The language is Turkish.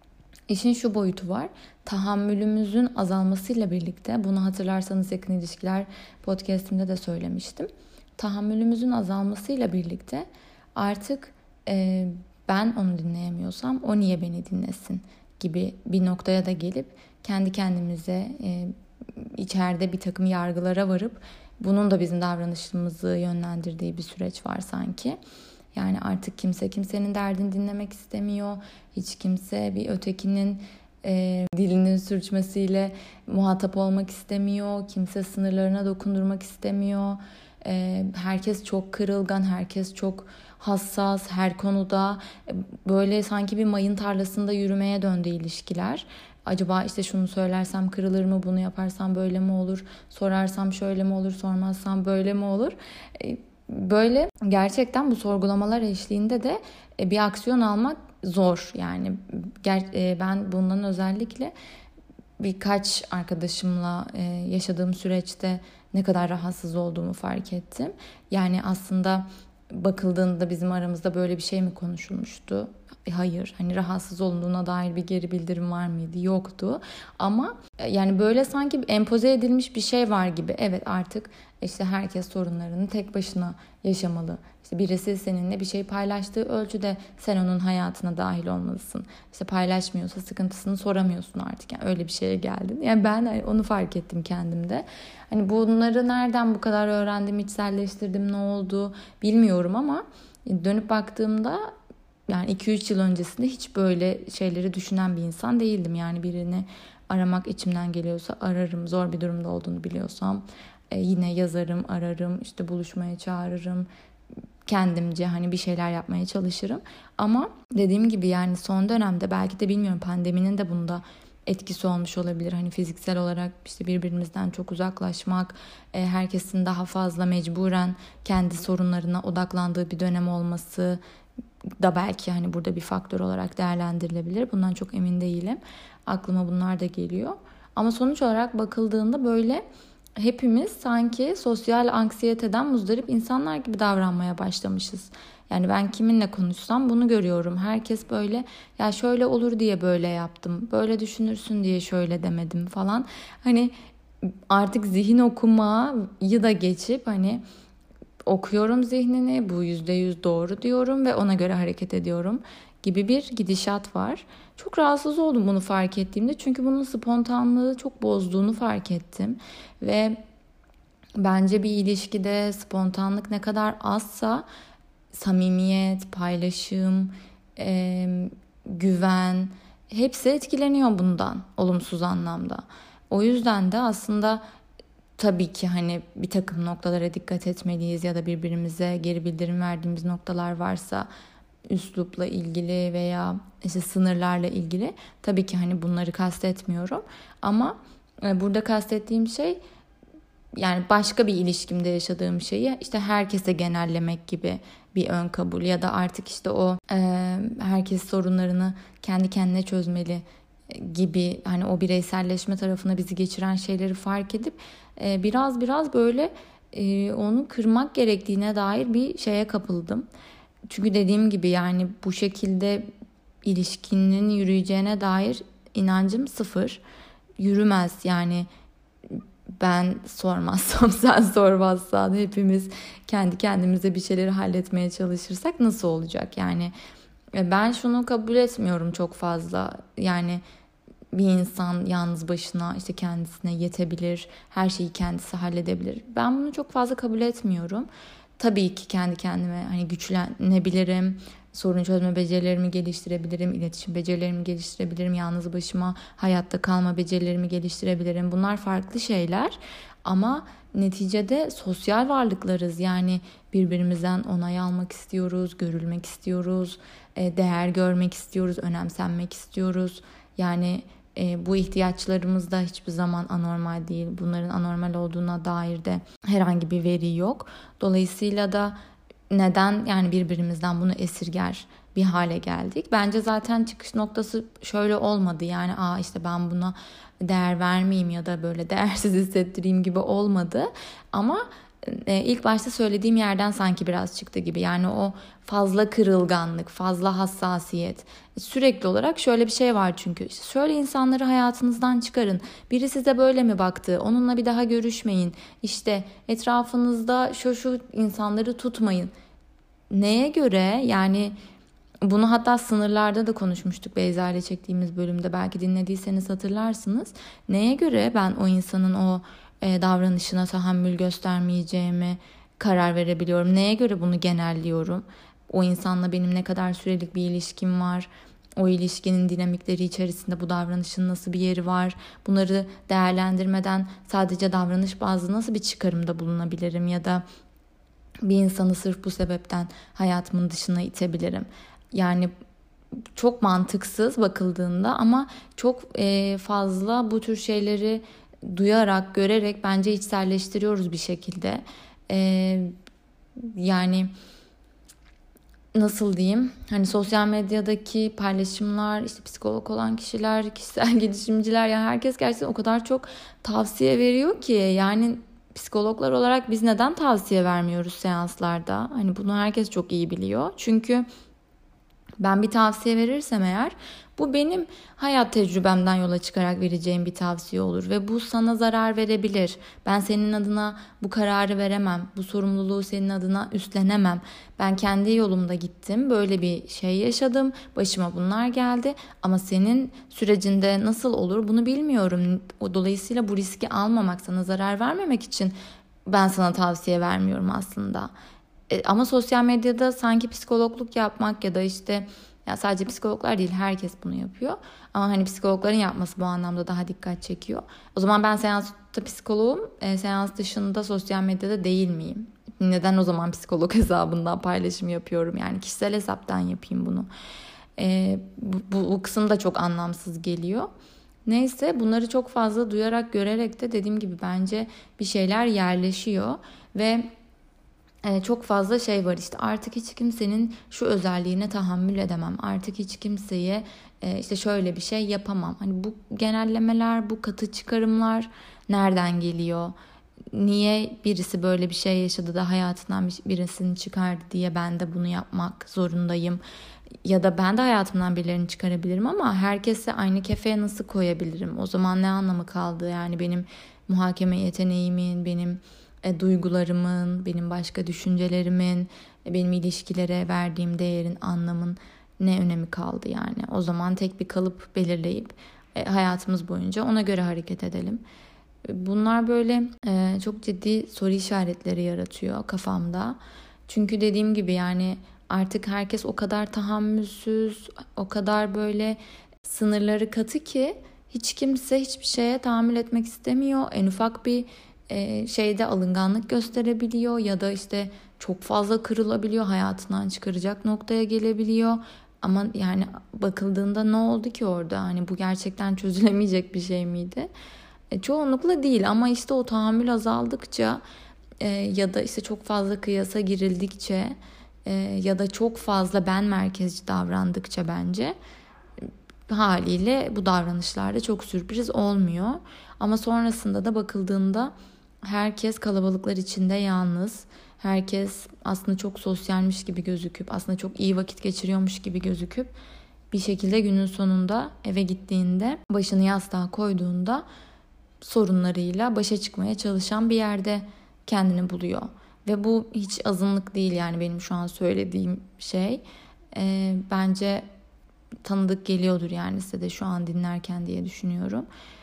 işin şu boyutu var. Tahammülümüzün azalmasıyla birlikte bunu hatırlarsanız yakın ilişkiler podcastimde de söylemiştim. Tahammülümüzün azalmasıyla birlikte artık e, ben onu dinleyemiyorsam o niye beni dinlesin gibi bir noktaya da gelip kendi kendimize e, içeride bir takım yargılara varıp bunun da bizim davranışımızı yönlendirdiği bir süreç var sanki. Yani artık kimse kimsenin derdini dinlemek istemiyor. Hiç kimse bir ötekinin e, dilinin sürçmesiyle muhatap olmak istemiyor. Kimse sınırlarına dokundurmak istemiyor. E, herkes çok kırılgan, herkes çok hassas her konuda. E, böyle sanki bir mayın tarlasında yürümeye döndü ilişkiler. Acaba işte şunu söylersem kırılır mı, bunu yaparsam böyle mi olur, sorarsam şöyle mi olur, sormazsam böyle mi olur? E, böyle gerçekten bu sorgulamalar eşliğinde de e, bir aksiyon almak zor. Yani e, ben bundan özellikle birkaç arkadaşımla yaşadığım süreçte ne kadar rahatsız olduğumu fark ettim. Yani aslında bakıldığında bizim aramızda böyle bir şey mi konuşulmuştu? E, hayır. Hani rahatsız olunduğuna dair bir geri bildirim var mıydı? Yoktu. Ama e, yani böyle sanki empoze edilmiş bir şey var gibi. Evet artık işte herkes sorunlarını tek başına yaşamalı. İşte birisi seninle bir şey paylaştığı ölçüde sen onun hayatına dahil olmalısın. İşte paylaşmıyorsa sıkıntısını soramıyorsun artık. Yani öyle bir şeye geldin. Yani ben onu fark ettim kendimde. Hani bunları nereden bu kadar öğrendim, içselleştirdim, ne oldu bilmiyorum ama dönüp baktığımda yani 2-3 yıl öncesinde hiç böyle şeyleri düşünen bir insan değildim. Yani birini aramak içimden geliyorsa ararım. Zor bir durumda olduğunu biliyorsam e, yine yazarım, ararım, işte buluşmaya çağırırım. Kendimce hani bir şeyler yapmaya çalışırım. Ama dediğim gibi yani son dönemde belki de bilmiyorum pandeminin de bunda etkisi olmuş olabilir. Hani fiziksel olarak işte birbirimizden çok uzaklaşmak, e, herkesin daha fazla mecburen kendi sorunlarına odaklandığı bir dönem olması da belki hani burada bir faktör olarak değerlendirilebilir. Bundan çok emin değilim. Aklıma bunlar da geliyor. Ama sonuç olarak bakıldığında böyle hepimiz sanki sosyal anksiyeteden muzdarip insanlar gibi davranmaya başlamışız. Yani ben kiminle konuşsam bunu görüyorum. Herkes böyle ya şöyle olur diye böyle yaptım. Böyle düşünürsün diye şöyle demedim falan. Hani artık zihin okumayı da geçip hani okuyorum zihnini bu yüzde yüz doğru diyorum ve ona göre hareket ediyorum gibi bir gidişat var. Çok rahatsız oldum bunu fark ettiğimde çünkü bunun spontanlığı çok bozduğunu fark ettim ve bence bir ilişkide spontanlık ne kadar azsa samimiyet, paylaşım, e, güven hepsi etkileniyor bundan olumsuz anlamda. O yüzden de aslında tabii ki hani bir takım noktalara dikkat etmeliyiz ya da birbirimize geri bildirim verdiğimiz noktalar varsa üslupla ilgili veya işte sınırlarla ilgili tabii ki hani bunları kastetmiyorum. Ama e, burada kastettiğim şey yani başka bir ilişkimde yaşadığım şeyi işte herkese genellemek gibi bir ön kabul ya da artık işte o e, herkes sorunlarını kendi kendine çözmeli gibi hani o bireyselleşme tarafına bizi geçiren şeyleri fark edip e, biraz biraz böyle e, onu kırmak gerektiğine dair bir şeye kapıldım. Çünkü dediğim gibi yani bu şekilde ilişkinin yürüyeceğine dair inancım sıfır. Yürümez yani ben sormazsam sen sormazsan hepimiz kendi kendimize bir şeyleri halletmeye çalışırsak nasıl olacak yani e, ben şunu kabul etmiyorum çok fazla yani bir insan yalnız başına işte kendisine yetebilir, her şeyi kendisi halledebilir. Ben bunu çok fazla kabul etmiyorum. Tabii ki kendi kendime hani güçlenebilirim, sorun çözme becerilerimi geliştirebilirim, iletişim becerilerimi geliştirebilirim, yalnız başıma hayatta kalma becerilerimi geliştirebilirim. Bunlar farklı şeyler ama neticede sosyal varlıklarız. Yani birbirimizden onay almak istiyoruz, görülmek istiyoruz, e, değer görmek istiyoruz, önemsenmek istiyoruz. Yani e, bu ihtiyaçlarımız da hiçbir zaman anormal değil. Bunların anormal olduğuna dair de herhangi bir veri yok. Dolayısıyla da neden yani birbirimizden bunu esirger bir hale geldik. Bence zaten çıkış noktası şöyle olmadı. Yani aa işte ben buna değer vermeyeyim ya da böyle değersiz hissettireyim gibi olmadı. Ama ilk başta söylediğim yerden sanki biraz çıktı gibi. Yani o fazla kırılganlık, fazla hassasiyet. Sürekli olarak şöyle bir şey var çünkü. Şöyle insanları hayatınızdan çıkarın. Biri size böyle mi baktı? Onunla bir daha görüşmeyin. İşte etrafınızda şu şu insanları tutmayın. Neye göre? Yani bunu hatta sınırlarda da konuşmuştuk Beyza ile çektiğimiz bölümde. Belki dinlediyseniz hatırlarsınız. Neye göre ben o insanın o e, davranışına tahammül göstermeyeceğimi karar verebiliyorum. Neye göre bunu genelliyorum? O insanla benim ne kadar sürelik bir ilişkim var? O ilişkinin dinamikleri içerisinde bu davranışın nasıl bir yeri var? Bunları değerlendirmeden sadece davranış bazlı nasıl bir çıkarımda bulunabilirim ya da bir insanı sırf bu sebepten hayatımın dışına itebilirim. Yani çok mantıksız bakıldığında ama çok e, fazla bu tür şeyleri duyarak, görerek bence içselleştiriyoruz bir şekilde. Ee, yani nasıl diyeyim? Hani sosyal medyadaki paylaşımlar, işte psikolog olan kişiler, kişisel gelişimciler ya herkes gerçekten o kadar çok tavsiye veriyor ki yani psikologlar olarak biz neden tavsiye vermiyoruz seanslarda? Hani bunu herkes çok iyi biliyor. Çünkü ben bir tavsiye verirsem eğer bu benim hayat tecrübemden yola çıkarak vereceğim bir tavsiye olur ve bu sana zarar verebilir. Ben senin adına bu kararı veremem. Bu sorumluluğu senin adına üstlenemem. Ben kendi yolumda gittim. Böyle bir şey yaşadım. Başıma bunlar geldi ama senin sürecinde nasıl olur bunu bilmiyorum. Dolayısıyla bu riski almamak, sana zarar vermemek için ben sana tavsiye vermiyorum aslında. E, ama sosyal medyada sanki psikologluk yapmak ya da işte ya sadece psikologlar değil herkes bunu yapıyor. Ama hani psikologların yapması bu anlamda daha dikkat çekiyor. O zaman ben seansta psikoloğum. E, seans dışında sosyal medyada değil miyim? Neden o zaman psikolog hesabından paylaşım yapıyorum? Yani kişisel hesaptan yapayım bunu. E, bu, bu, bu kısım da çok anlamsız geliyor. Neyse bunları çok fazla duyarak görerek de dediğim gibi bence bir şeyler yerleşiyor ve çok fazla şey var işte artık hiç kimsenin şu özelliğine tahammül edemem. Artık hiç kimseye e, işte şöyle bir şey yapamam. Hani bu genellemeler, bu katı çıkarımlar nereden geliyor? Niye birisi böyle bir şey yaşadı da hayatından birisini çıkardı diye ben de bunu yapmak zorundayım? Ya da ben de hayatımdan birilerini çıkarabilirim ama herkese aynı kefeye nasıl koyabilirim? O zaman ne anlamı kaldı? Yani benim muhakeme yeteneğimin, benim e, duygularımın, benim başka düşüncelerimin, e, benim ilişkilere verdiğim değerin, anlamın ne önemi kaldı yani. O zaman tek bir kalıp belirleyip e, hayatımız boyunca ona göre hareket edelim. Bunlar böyle e, çok ciddi soru işaretleri yaratıyor kafamda. Çünkü dediğim gibi yani artık herkes o kadar tahammülsüz, o kadar böyle sınırları katı ki hiç kimse hiçbir şeye tahammül etmek istemiyor. En ufak bir e, şeyde alınganlık gösterebiliyor ya da işte çok fazla kırılabiliyor, hayatından çıkaracak noktaya gelebiliyor. Ama yani bakıldığında ne oldu ki orada? Hani bu gerçekten çözülemeyecek bir şey miydi? E, çoğunlukla değil ama işte o tahammül azaldıkça e, ya da işte çok fazla kıyasa girildikçe e, ya da çok fazla ben merkezci davrandıkça bence haliyle bu davranışlarda çok sürpriz olmuyor. Ama sonrasında da bakıldığında herkes kalabalıklar içinde yalnız. Herkes aslında çok sosyalmiş gibi gözüküp aslında çok iyi vakit geçiriyormuş gibi gözüküp bir şekilde günün sonunda eve gittiğinde başını yastığa koyduğunda sorunlarıyla başa çıkmaya çalışan bir yerde kendini buluyor. Ve bu hiç azınlık değil yani benim şu an söylediğim şey. E, bence tanıdık geliyordur yani size de şu an dinlerken diye düşünüyorum.